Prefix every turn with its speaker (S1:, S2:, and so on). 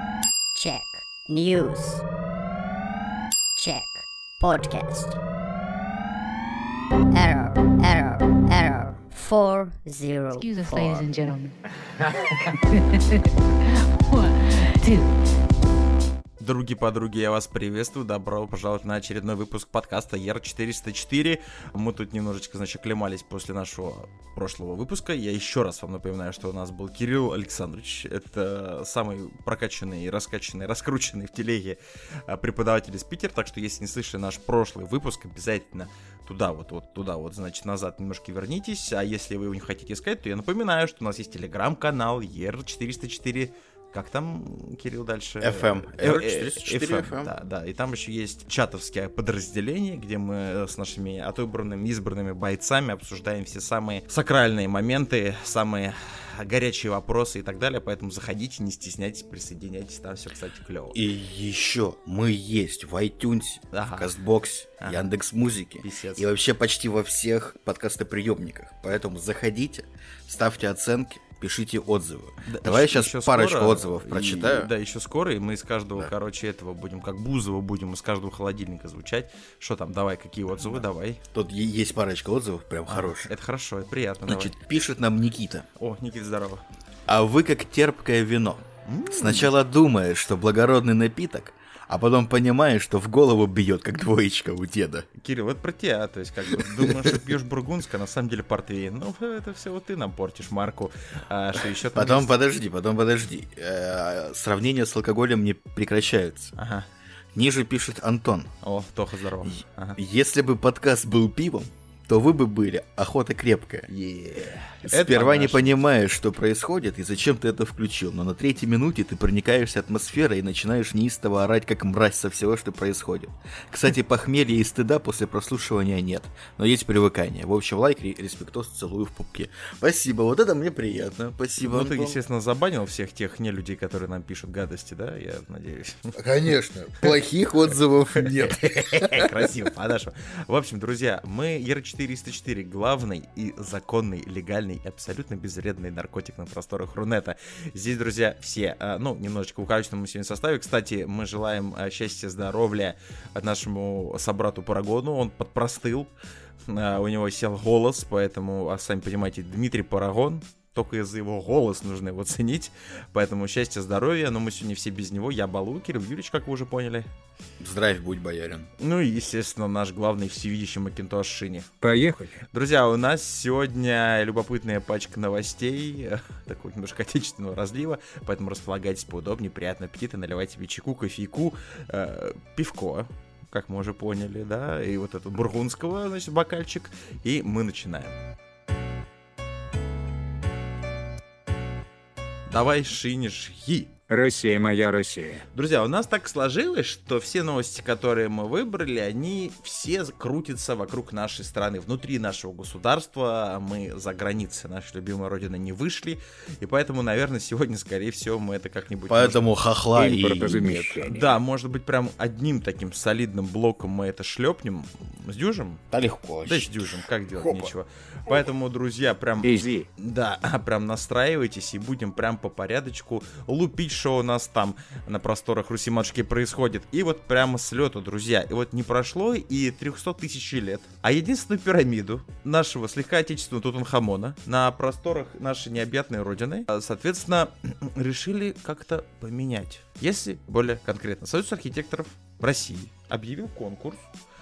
S1: Check. News. Check. Podcast. Error. Error. Error. Four zero.
S2: Excuse us, ladies and gentlemen. One, two.
S3: Други-подруги, я вас приветствую. Добро пожаловать на очередной выпуск подкаста ER404. Мы тут немножечко, значит, клемались после нашего прошлого выпуска. Я еще раз вам напоминаю, что у нас был Кирилл Александрович. Это самый прокачанный раскачанный, раскрученный в телеге а, преподаватель из Питера. Так что, если не слышали наш прошлый выпуск, обязательно туда вот, вот туда вот, значит, назад немножко вернитесь. А если вы его не хотите искать, то я напоминаю, что у нас есть телеграм-канал ER404 как там, Кирилл, дальше?
S4: FM.
S3: Э, э,
S4: R404 FM.
S3: Да, да. И там еще есть чатовское подразделение, где мы с нашими отобранными, избранными бойцами обсуждаем все самые сакральные моменты, самые горячие вопросы и так далее. Поэтому заходите, не стесняйтесь, присоединяйтесь. Там все, кстати, клево.
S4: И еще мы есть в iTunes,
S3: Ага.
S4: в Кастбоксе,
S3: Ага.
S4: Яндекс Музыке
S3: Писец.
S4: и вообще почти во всех подкастоприемниках. Поэтому заходите, ставьте оценки, пишите отзывы.
S3: Да,
S4: Давай
S3: ещё-
S4: сейчас парочку
S3: скоро,
S4: отзывов
S3: и-
S4: прочитаю.
S3: да, еще скоро, и мы из каждого,
S4: Да.
S3: короче, этого будем, как Бузова будем из каждого холодильника звучать. Что там, давай, какие отзывы, давай.
S4: Тут есть парочка отзывов, прям хороших.
S3: Это хорошо, это приятно,
S4: Значит, пишет нам Никита.
S3: давай. О, Никита, здорово.
S4: А вы как терпкое вино. Сначала думаешь, что благородный напиток, а потом понимаешь, что в голову бьет, как двоечка у деда.
S3: Кирилл, это про тебя, то есть как бы думаешь, что пьешь бургундское, а на самом деле портвейн. Ну, это все вот ты нам портишь марку. А, что еще там
S4: Потом
S3: есть?
S4: подожди, потом подожди. Э, Сравнения с алкоголем не прекращаются.
S3: Ага.
S4: Ниже пишет Антон.
S3: О, Тоха, здорово. Ага.
S4: Если бы подкаст был пивом, то вы бы были охота крепкая.
S3: Это
S4: Сперва не
S3: по-нашему.
S4: понимаешь, что происходит и зачем ты это включил, но на третьей минуте ты проникаешься атмосферой и начинаешь неистово орать, как мразь со всего, что происходит. Кстати, похмелья и стыда после прослушивания нет, но есть привыкание. В общем, лайк, ре- респектос, целую в пупке. Спасибо, вот это мне приятно. Спасибо,
S3: Ну, ты, естественно, забанил всех тех не людей, которые нам пишут гадости, да? Я надеюсь.
S4: Конечно, плохих отзывов нет.
S3: Красиво, хорошо. В общем, друзья, мы ER404, главный и законный, легальный и абсолютно безвредный наркотик на просторах Рунета. Здесь, друзья, все, а, ну, немножечко укороченном сегодня составе. Кстати, мы желаем а, счастья, здоровья нашему собрату Парагону. Он подпростыл, а, у него сел голос, поэтому, а сами понимаете, Дмитрий Парагон, только из-за его голос нужно его ценить. Поэтому счастья, здоровья. Но мы сегодня все без него. Я Балу, Кирилл Юрьевич, как вы уже поняли.
S4: Здравия будь, боярин.
S3: Ну и, естественно, наш главный всевидящий Макинтош Шини.
S5: Поехали.
S3: Друзья, у нас сегодня любопытная пачка новостей, э, такого немножко отечественного разлива, поэтому располагайтесь поудобнее, приятного аппетита, наливайте себе чайку, кофейку, э, пивко, как мы уже поняли, да, и вот это бургундского, значит, бокальчик, и мы начинаем. Давай, Шини, жги.
S5: Россия моя Россия.
S3: Друзья, у нас так сложилось, что все новости, которые мы выбрали, они все крутятся вокруг нашей страны, внутри нашего государства. Мы за границы нашей любимой родины не вышли, и поэтому, наверное, сегодня, скорее всего, мы это как-нибудь...
S4: Поэтому хохла и...
S3: Да, может быть, прям одним таким солидным блоком мы это шлепнем. С дюжем?
S4: Да легко.
S3: Да, с дюжем, как делать
S4: Хопа.
S3: нечего. Поэтому, друзья, прям...
S5: Изи.
S3: Да, прям настраивайтесь и будем прям по порядочку лупить, что у нас там на просторах Руси матушки происходит. И вот прямо с лету, друзья. И вот не прошло и 300 тысяч лет. А единственную пирамиду нашего слегка отечественного Тутанхамона на просторах нашей необъятной родины, а, соответственно, решили как-то поменять. Если более конкретно, Союз архитекторов России объявил конкурс